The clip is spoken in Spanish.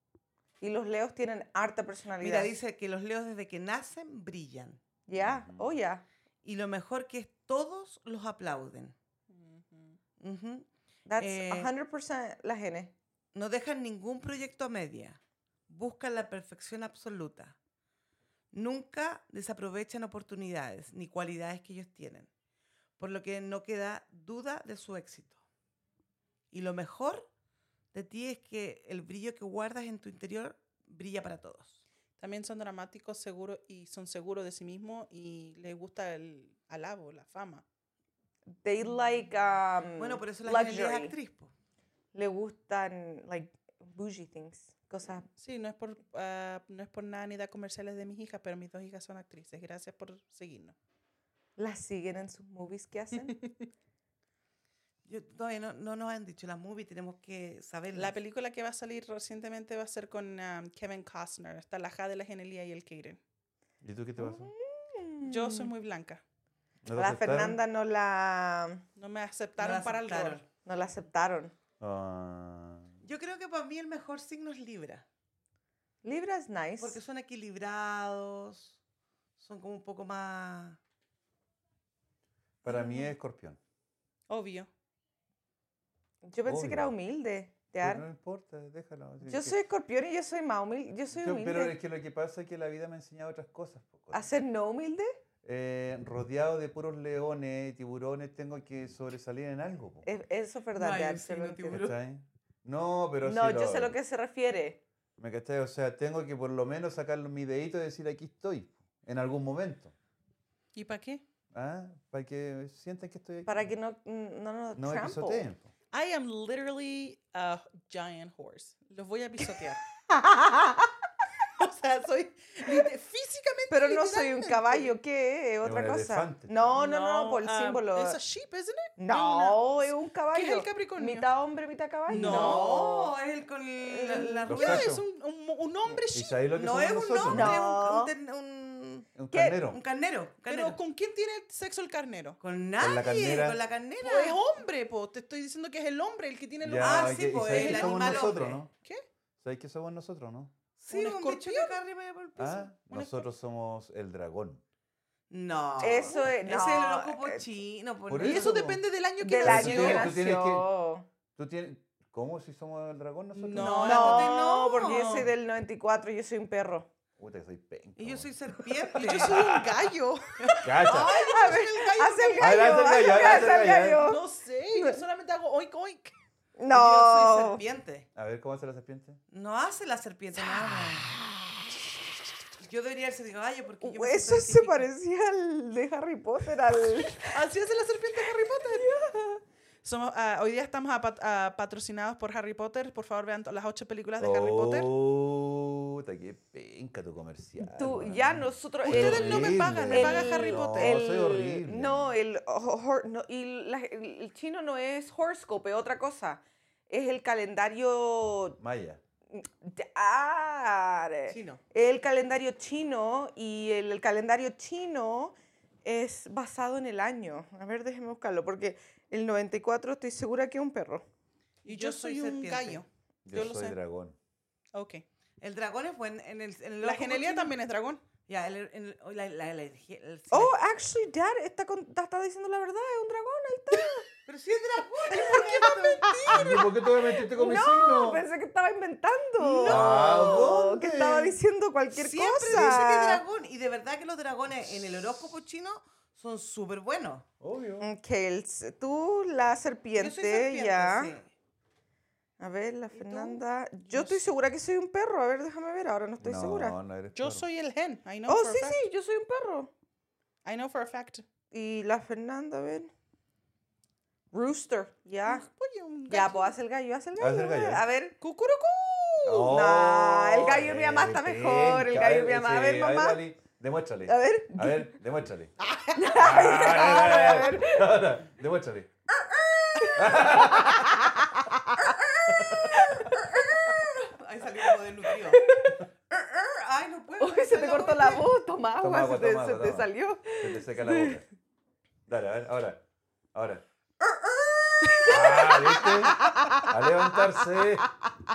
Y los leos tienen harta personalidad. Mira, dice que los leos desde que nacen brillan. Ya, Ujú. oh ya. Y lo mejor que es, todos los aplauden. Ujú. Ujú. That's Eh, 100% la gene. No dejan ningún proyecto a media. Buscan la perfección absoluta. Nunca desaprovechan oportunidades ni cualidades que ellos tienen, por lo que no queda duda de su éxito. Y lo mejor de ti es que el brillo que guardas en tu interior brilla para todos. También son dramáticos seguro, y son seguros de sí mismos y les gusta el alabo, la fama. They like Mm. um, Bueno, por eso la gente es luxury. actriz. po. Le gustan like bougie things, cosas. Sí, no es por, ah, no es por nada ni dar comerciales de mis hijas, pero mis dos hijas son actrices. Gracias por seguirnos. Las siguen en sus movies que hacen. Yo- todavía no, no nos han dicho la movie, tenemos que saberla. La película que va a salir recientemente va a ser con um, Kevin Costner. Está la Jade, la Genelia y el Kaden. ¿Y tú qué te pasó? Yo Mm. soy muy blanca. ¿No te A la aceptaron? Fernanda no la No me aceptaron para el aceptaron. rol. no la aceptaron. Ah, Yo creo que para mí el mejor signo es Libra. Libra es nice. Porque son equilibrados, son como un poco más... para mí es Escorpión. Obvio. Yo pensé que era Obvio. humilde. de Pero ar- no importa, déjalo. así Yo que- soy escorpión y yo soy más humilde. Yo soy Yo- humilde. pero es que lo que pasa es que la vida me ha enseñado otras cosas. po, ¿A Cori. ser no humilde? Eh, rodeado de puros leones y tiburones, tengo que sobresalir en algo. po, Es- eso es verdad, No hay de un ar, yo lo signo entiendo. tiburón. ¿cachai? No, pero No, sí yo sé logro. lo que se refiere. ¿Me cachai? O sea, tengo que por lo menos sacar mi dedito y decir aquí estoy, en algún momento. ¿Y para qué? ¿Ah? Para que sientan que estoy aquí. Para que no, mm, no nos no me trample. pisoteen. po. I am literally a giant horse. Los voy a pisotear. o sea, soy lite- físicamente. Pero no soy un literalmente. caballo, ¿qué? Es otra un cosa. elefante. No, no, no, por el um, símbolo. It's a sheep, isn't it? No, una- es un caballo. ¿Qué es el Capricornio? Mitad hombre, mitad caballo. No, es el con la, la Los rueda. cachos. Es un, un, un hombre ¿Y sheep. sabéis lo que No somos es un nosotros? hombre, es un- No. un, ten- un, Es un ¿Qué? carnero. un carnero. un Pero carnero. ¿con quién tiene sexo el carnero? Con nadie, con la carnera. carnera. Po, es hombre, po. Te estoy diciendo que es el hombre el que tiene los. Ya. Ah, ¿y sí, qué- y po, sabéis el que somos animal nosotros, hombre. ¿no? ¿Qué? ¿Sabéis que somos nosotros, no? Sí, ¿Un un, bicho que escorpión? cae arriba por el piso. Ah, un escor- nosotros somos el dragón. No. Eso es- Ese es el no, horóscopo eh, chino. por por Y Dios. eso po. depende del año que Del Pero año si que tú tienes- tú tienes nació. que- nació. ¿Tú tienes... ¿Cómo si somos el dragón nosotros? No, la No, Cote no. porque yo soy del 94, yo soy un perro. Puta, que soy penca. Y yo weón. soy serpiente. Yo soy un gallo. Cacha. A ver, haz el gallo, Adelante el haz el gallo, gallo, adelante haz el el gallo. gallo. No sé, yo solamente hago oink oink. Yo soy No. serpiente. A ver, ¿cómo hace la serpiente? No hace la serpiente nada. Yo debería ser gallo porque yo me Eso se identifico. parecía al de Harry Potter, al... Así hace la serpiente Harry Potter. Somos, ah, hoy día estamos a pat- a patrocinados por Harry Potter. Por favor, vean to- las ocho películas de Harry Potter. Oh. Puta, qué penca tu comercial. Tú, weón. ya nosotros... Soy Ustedes no me horrible. pagan, me paga Harry Potter. No, soy horrible. No, el, ho- hor- no, y la- el el chino no es horoscope, es otra cosa. Es el calendario... Maya. Ah, Chino. El calendario chino y el, el calendario chino es basado en el año. A ver, déjeme buscarlo, porque el 94 estoy segura que es un perro. Y yo, soy, un serpiente. gallo. Yo, Yo lo soy sé. dragón. Ok. El dragón es buen en el en el La horóscopo genialidad chino- también es dragón. Ya, el, el- el- la, la, la- el- Oh, actually, Dad está, con- está- está diciendo la verdad, es un dragón, ahí está. pero si es dragón. ¿Por qué va a mentir? ¿Y ¿Por qué tú me metiste con mi Ah, No, signo? pensé que estaba inventando. ¿A que dónde? estaba diciendo cualquier Siempre cosa. dice que es dragón y de verdad que los dragones en el horóscopo chino son súper buenos. Obvio. Ok, el s- tú, la Yo serpiente, soy serpiente, ya. sí. A ver, la tú? Fernanda. Yo No estoy sé. segura que soy un perro. A ver, déjame ver, ahora no estoy no, segura. No, eres Yo perro. soy el gen. I know Oh, for sí, a fact. sí, yo soy un perro. I know for a fact. Y la Fernanda, a ver. Rooster, ya. Oye, un gallo. Ya, pues haz el gallo, haz el gallo. Haz el gallo. Oh, A ver. Cucurucú. No, nah, el gallo de mi mamá está eres mejor, el penca. eh, gallo de mi mamá. A sí, ver, mamá. Lali, demuéstrale. A ver. A ver, demuéstrale. Ahora, Ah, a ver. Ahora, demuéstrale. Ahí salió como de nutrido. Ay, no puedo. Uy, se te cortó la voz, toma agua, Toma agua, se te, toma se agua, Pues te toma. salió. Se te seca la boca. Dale, a ver, ahora. Ahora. Ah, ¿viste? A levantarse.